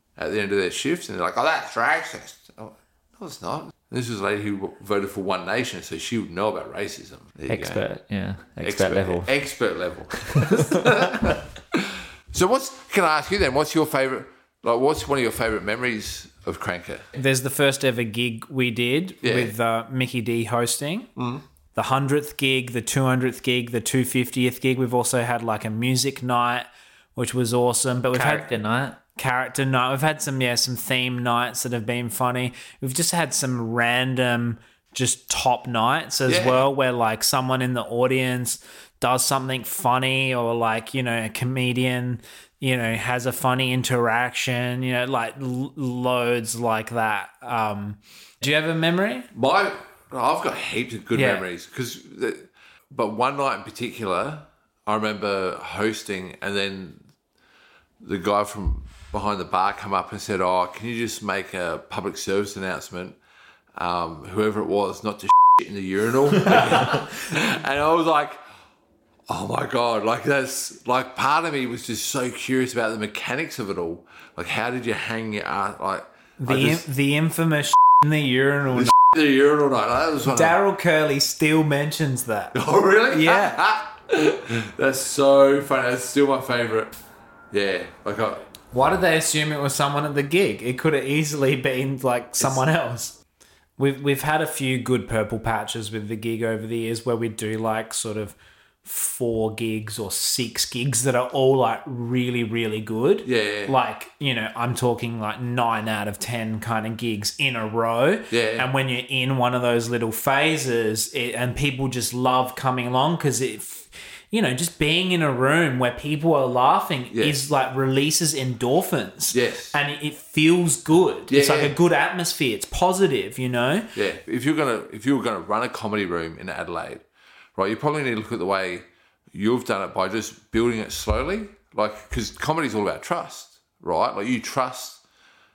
at the end of their shifts, and they're like, oh, that's racist. Oh, no, it's not. This is a lady who w- voted for One Nation, so she would know about racism. There you go. Expert, yeah. Expert, level. Expert level. so what's, can I ask you then, what's your favourite, like what's one of your favourite memories of Cranker? There's the first ever gig we did Yeah. Mm-hmm. with uh, Mickey D hosting. The hundredth gig, the two hundredth gig, the two fiftieth gig. We've also had like a music night, which was awesome. But we've had Character night. character night. We've had some yeah some theme nights that have been funny. We've just had some random just top nights as Yeah. well where like someone in the audience does something funny or like you know a comedian you know has a funny interaction you know like l- loads like that um do you have a memory My, I've got heaps of good Yeah. memories 'cause memories because, but one night in particular, I remember hosting, and then the guy from behind the bar come up and said, "Oh, can you just make a public service announcement? Um, whoever it was, not to shit in the urinal." and I was like. Oh my god! Like that's like part of me was just so curious about the mechanics of it all. Like, how did you hang your ass? Like I the just- in, the infamous in the urinal the urinal night. That was one of- daryl curley still mentions that Oh, really? Yeah. That's so funny. That's still my favourite. Yeah. Like, uh, I, Why did they assume it was someone at the gig? It could have easily been like someone else. We've we've had a few good purple patches with the gig over the years where we do like sort of four gigs or six gigs that are all like really really good. Yeah. Like, you know, I'm talking like 9 out of 10 kind of gigs in a row. Yeah. And when you're in one of those little phases it, and people just love coming along cuz it you know, just being in a room where people are laughing Yeah. is like releases endorphins. Yes. And it- it feels good. Yeah, it's like yeah. a good atmosphere. It's positive, you know? yeah. If you're gonna, if you were gonna run a comedy room in Adelaide, right, you probably need to look at the way you've done it by just building it slowly. Like, because comedy's all about trust, right? Like, you trust